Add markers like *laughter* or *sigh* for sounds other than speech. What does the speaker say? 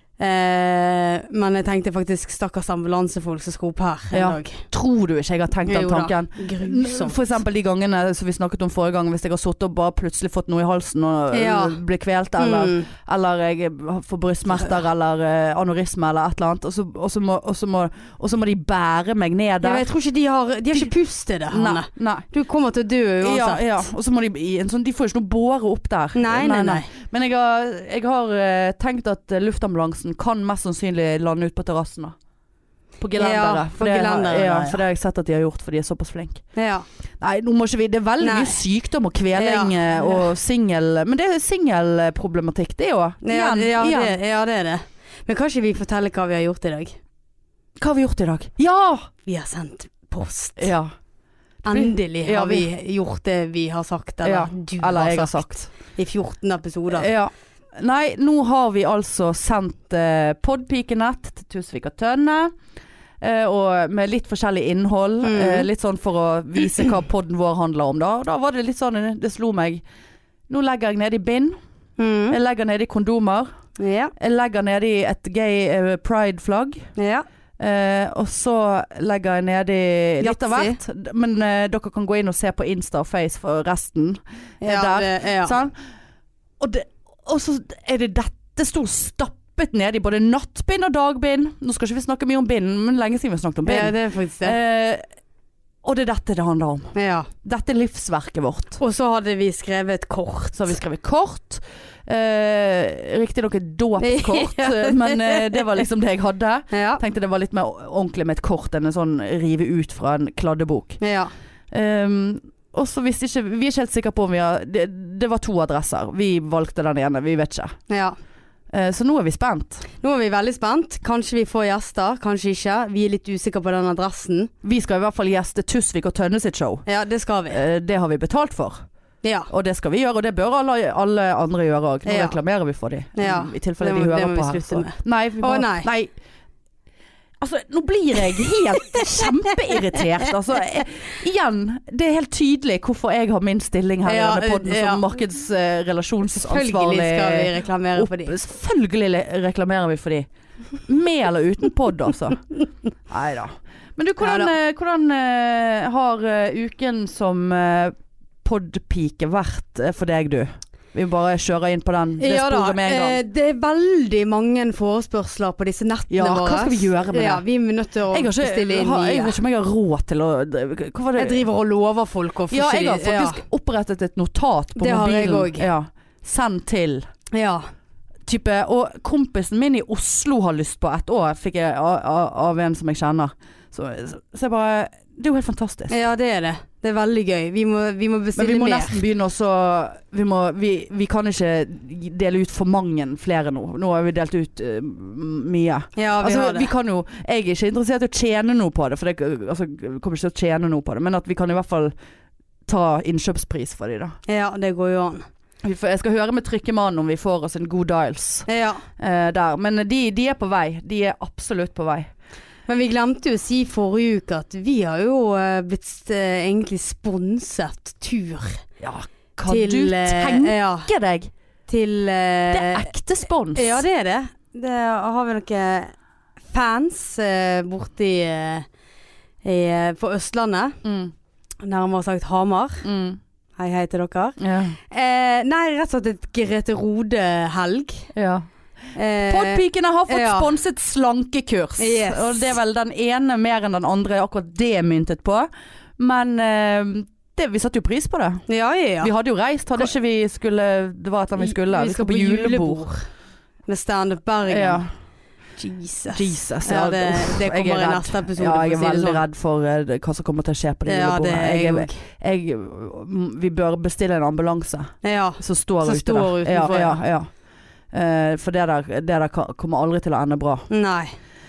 Eh, men jeg tenkte faktisk stakkars ambulansefolk som skal opp her en Ja. dag. Tror du ikke jeg har tenkt den Jo da. tanken? Grusomt. For eksempel de gangene som vi snakket om forrige gang, hvis jeg har sittet og bare plutselig fått noe i halsen og øh, Ja. blir kvelt, eller, Mm. eller jeg får brystsmerter eller øh, anorisme eller et eller annet, og så, og, så må, og, så må, og så må de bære meg ned Ja, der. jeg tror ikke de har De har ikke pust til det, nei, Hanne. nei. Du kommer til å dø Ja, uansett. ja. Og så må de i en sånn De får jo ikke noe båre opp der. Nei, nei, nei. Men jeg har, jeg har øh, tenkt at øh, luftambulansen kan mest sannsynlig lande ut på terrassen. da. På gelenderet. Ja, for på det har- gelenderet, ja, ja. for det har jeg sett at de har gjort, for de er såpass flinke. Ja. Nei, nå må ikke vi Det er veldig Nei. mye sykdom og kveling Ja. eh, og singel Men det er singelproblematikk, det òg. Ja, Igjen. ja, igjen. det, ja, det er det. Men kan ikke vi fortelle hva vi har gjort i dag? Hva har vi gjort i dag? Ja! Vi har sendt post. ja. Endelig Ja, har vi gjort det vi har sagt, eller Ja, du Eller jeg har har sagt. sagt. Eh, I 14 episoder. Ja. Nei, nå har vi altså sendt eh, Podpikenett til Tusvik og Tønne. eh, og med litt forskjellig innhold. Mhm. eh, litt sånn for å vise hva podden vår handler om, da. Og Da var det litt sånn Det slo meg. Nå legger jeg ned i bind. Mm. Jeg legger ned i kondomer. Ja. Jeg legger ned i et gay eh, pride-flagg. ja. Eh, og så legger jeg nedi litt av hvert. Yatzy. D- Men eh, dere kan gå inn og se på Insta og Face for resten. ja, der. det- ja. Sånn? Og, det, og så er det dette sto stappet ned i både nattbind og dagbind. Nå skal ikke vi snakke mye om bind, men lenge siden vi har snakket om ja, bind. det er faktisk det. eh, og det er dette det handler om. Ja. Dette er livsverket vårt. Og så hadde vi skrevet kort. Så har vi skrevet kort. Eh, Riktignok et *laughs* dåpskort, eh, men eh, det var liksom det jeg hadde. Ja. Tenkte det var litt mer ordentlig med et kort enn en sånn rive ut fra en kladdebok. ja. Um, og så visste ikke Vi er ikke helt sikre på om vi har det, det var to adresser. Vi valgte den ene, vi vet ikke. ja. Eh, så nå er vi spent. Nå er vi veldig spent. Kanskje vi får gjester, kanskje ikke. Vi er litt usikre på den adressen. Vi skal i hvert fall gjeste Tusvik og Tønne sitt show. Ja, det skal vi. Eh, det har vi betalt for, Ja. og det skal vi gjøre. Og det bør alle, alle andre gjøre òg. Nå Ja. reklamerer vi for dem. Ja. I tilfelle Det må- de det hører må på vi her. slutte med. Nei, vi Å, må- nei. nei. Altså, nå blir jeg *laughs* helt kjempeirritert. Altså, jeg, igjen, det er helt tydelig hvorfor jeg har min stilling her Ja, i denne podden ja. som markedsrelasjonsansvarlig. Følgelig skal vi reklamere for Opp- dem. Selvfølgelig le- reklamerer vi for de. Med eller uten pod, altså. Nei da. Men du, hvordan, Neida. eh, hvordan eh, har eh, uken som eh, podpike vært eh, for deg, du? Vi bare kjører inn på den. Det Ja da, sporet med en eh, gang. det er veldig mange forespørsler på disse nettene Ja, hva våre. skal vi gjøre med Ja, det? vi er nødt til å Jeg, har bestille ikke, inn har, jeg nye. vet ikke om jeg har råd til å Hva var det? Jeg driver og lover folk å få ja, ikke jeg har de- faktisk opprettet et notat på Det har jeg mobilen. også. Ja. Send til. ja. ja. type, og kompisen min i Oslo har lyst på ett år, fikk jeg av, av, av en som jeg kjenner. Så, så jeg bare Det er jo helt fantastisk. Ja, det er det. Det er veldig gøy. Vi må, vi må Men bestille vi må mer. nesten begynne også vi, må, vi, vi kan ikke dele ut for mange flere nå. Nå har vi delt ut eh, mye. Ja, vi altså, har det. vi kan jo Jeg er ikke interessert i å tjene noe på det, for det altså, jeg kommer ikke til å tjene noe på det, men at vi kan i hvert fall ta innkjøpspris for de da. Ja, det går jo an. Vi får- Jeg skal høre med trykkemannen om vi får oss en god dials Ja. eh, der. Men de, de er på vei. De er absolutt på vei. Men vi glemte jo å si forrige uke at vi har jo eh, blitt eh, egentlig sponset tur Ja, kan til du eh, tenke Ja, deg? til eh, Det er ekte spons. Ja, det er det. Det har vi noen eh, fans eh, borti eh, i, eh, på Østlandet. Mm, Nærmere sagt Hamar. mm, Hei, hei til dere. ja. Eh, nei, rett og slett et Grete Rode-helg. ja. Eh, Podpikene har fått ja. sponset slankekurs. Yes. Og det er vel den ene mer enn den andre akkurat det er myntet på. Men eh, det, vi satte jo pris på det. Ja, ja, Vi ja. hadde jo reist, hadde ikke vi skulle Det var et eller annet vi skulle. Vi skal på julebord. Med Standup Bergen. Ja. Jesus. Jesus. Ja, det, det Jeg er kommer i redd. neste episode. Ja, jeg for er å si det veldig sånn. redd for eh, det- hva som kommer til å skje på det Ja, det julebordet. er jeg Jeg, òg. jeg, m- vi bør bestille en ambulanse Ja. som står Som ute står der. Ja, ja, utenfor, ja. ja. Eh, for det der, det der ka- kommer aldri til å ende bra. Nei.